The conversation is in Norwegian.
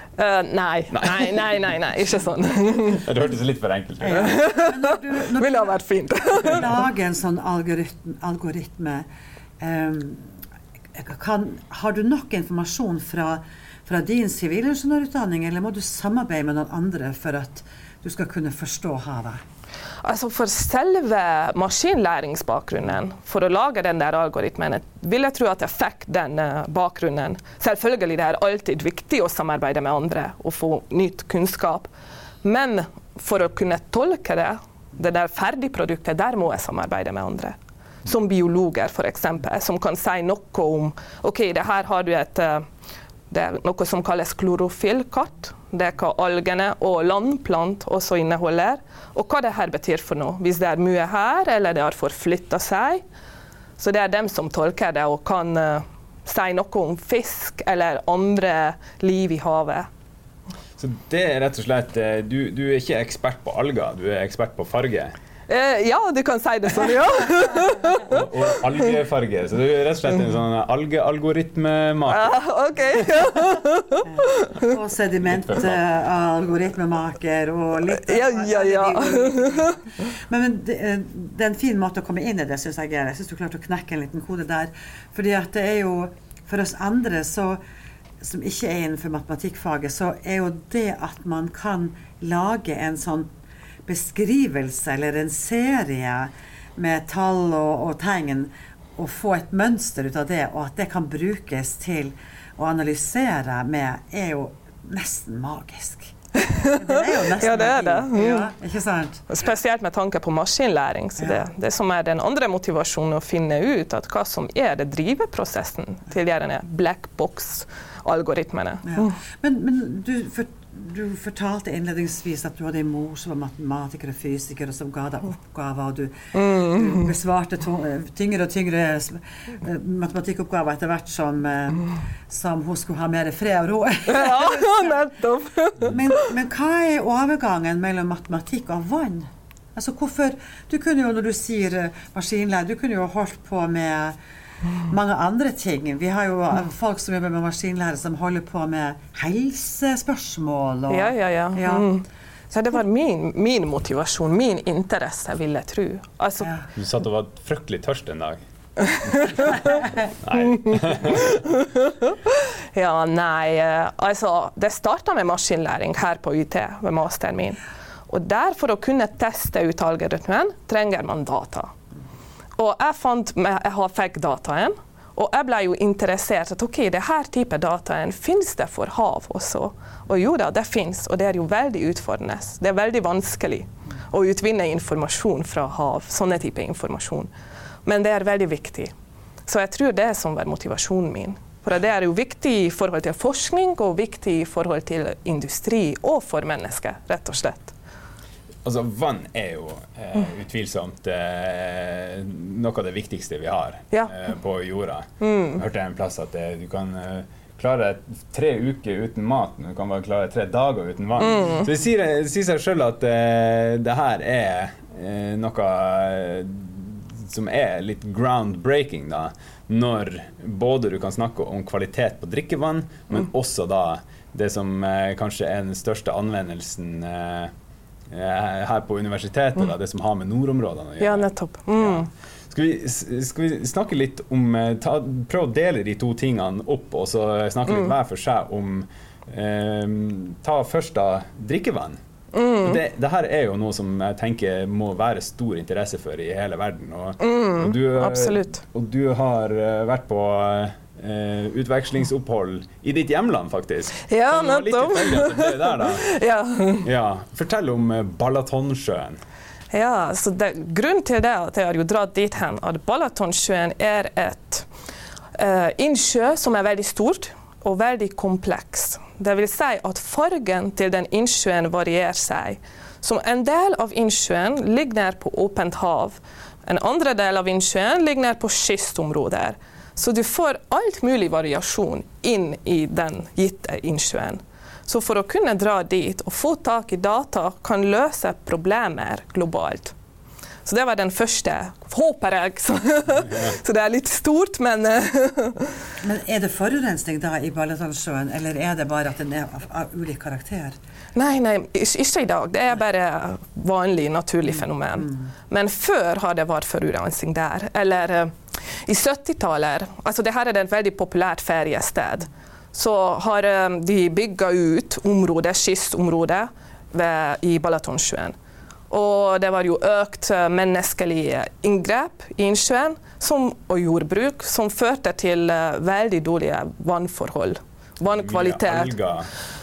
Uh, nei. nei, nei, nei, nei, ikke sånn. Det hørtes litt for enkelt ut. Når du, når Ville ha vært fint. du lager en sånn algoritme, algoritme em, kan, Har du nok informasjon fra, fra din sivilingeniørutdanning, eller må du samarbeide med noen andre for at du skal kunne forstå havet? Altså For selve maskinlæringsbakgrunnen, for å lage den der algoritmen, vil jeg tro at jeg fikk den eh, bakgrunnen. Selvfølgelig det er alltid viktig å samarbeide med andre og få nytt kunnskap. Men for å kunne tolke det, det der ferdigproduktet, der må jeg samarbeide med andre. Som biologer, f.eks., som kan si noe om OK, det her har du et eh, det er noe som kalles klorofyllkart. Det er hva algene og landplant også inneholder. Og hva det her betyr for noe. Hvis det er mye her, eller det har forflytta seg. Så det er dem som tolker det og kan uh, si noe om fisk eller andre liv i havet. Så det er rett og slett eh, Du, du er ikke ekspert på alger, du er ekspert på farge. Eh, ja, du kan si det sånn, ja. Og, og algefarge. Så du er rett og slett en sånn algealgoritmemaker. Ah, OK. Og sedimentalgoritmemaker og litt Ja, ja, ja. Men, men det, eh, det er en fin måte å komme inn i det, syns jeg. Jeg syns du klarte å knekke en liten kode der. Fordi at det er jo For oss andre så, som ikke er innenfor matematikkfaget, så er jo det at man kan lage en sånn beskrivelse eller en serie med tall og, og tegn, og få et mønster ut av det, og at det kan brukes til å analysere med, er jo nesten magisk. Det er jo nesten Ja, det er det. Mm. Ja, ikke sant? Spesielt med tanke på maskinlæring. Så det, det som er den andre motivasjonen, å finne ut at hva som er det driveprosessen til gjerne black box-algoritmene. Ja. Men, men du, for, du fortalte innledningsvis at du hadde en mor som var matematiker og fysiker, og som ga deg oppgaver, og du, du besvarte tyngre og tyngre eh, matematikkoppgaver etter hvert som, eh, som hun skulle ha mer fred og ro. Ja, nettopp! Men, men hva er overgangen mellom matematikk og vann? Altså hvorfor, du kunne jo, Når du sier eh, du kunne jo holdt på med mange andre ting. Vi har jo eh, folk som jobber med maskinlære, som holder på med helsespørsmål. Og, Ja, ja, ja. Ja. Mm. Så det var min, min motivasjon, min interesse, vil jeg tro. Altså, Ja. Du satt og var fryktelig tørst en dag. Nei. Ja, nei, eh, altså Det starta med maskinlæring her på UT ved masteren min. Og der, for å kunne teste ut algoritmen, trenger man data. Og jeg, fant, jeg fikk dataen, og jeg ble jo interessert. at ok, det her type dataen finnes det for hav også. Og jo da, det finnes, og det er jo veldig utfordrende. Det er veldig vanskelig å utvinne informasjon fra hav, sånne type informasjon. Men det er veldig viktig. Så jeg tror det er som var motivasjonen min. For det er jo viktig i forhold til forskning og viktig i forhold til industri og for mennesker, rett og slett. Altså, vann er jo eh, utvilsomt eh, noe av det viktigste vi har Ja. eh, på jorda. Jeg hørte en plass at det, du kan eh, klare tre uker uten mat, men du kan bare klare tre dager uten vann. Så det sier, det sier seg sjøl at eh, det her er eh, noe eh, som er litt groundbreaking, da. Når både du kan snakke om kvalitet på drikkevann, men også da det som eh, kanskje er den største anvendelsen eh, eh, her på universitetet, da, det som har med nordområdene å gjøre. Ja, nettopp. Mm. Skal vi, skal vi snakke litt om eh, ta, Prøv å dele de to tingene opp, og så snakke litt hver for seg om eh, Ta først da drikkevann. Mm. Det, det her er jo noe som jeg tenker må være stor interesse for i hele verden. Og, og du, eh. Og du har eh, vært på eh, utvekslingsopphold i ditt hjemland, faktisk. Ja, nettopp. Ja. Ja. Fortell om eh, Balatonsjøen. Ja, så det, Grunnen til det at jeg har jo dratt dit hen, at Balatonsjøen er et uh, innsjø som er veldig stort og veldig kompleks. Det vil si at fargen til den innsjøen varierer seg. Som en del av innsjøen ligger nær på åpent hav. En andre del av innsjøen ligger nær på kystområder. Så du får alt mulig variasjon inn i den gitte innsjøen. Så for å kunne dra dit og få tak i data kan løse problemer globalt. Så det var den første, håper jeg. Så, så det er litt stort, men eh, Men er det forurensning da i Balatonsjøen, eller er det bare at den er av, av ulik karakter? Nei, nei, ikke i dag. Det er bare vanlig, naturlig fenomen. Men før har det vært forurensning der. Eller eh, i 70-tallet altså Dette er et veldig populært feriested. Så har eh, de bygga ut området, kystområdet ved- i Balatonsjøen. Og det var jo økt eh, menneskelige inngrep i innsjøen som, og jordbruk, som førte til eh, veldig dårlige vannforhold. Vannkvalitet. Mye alger.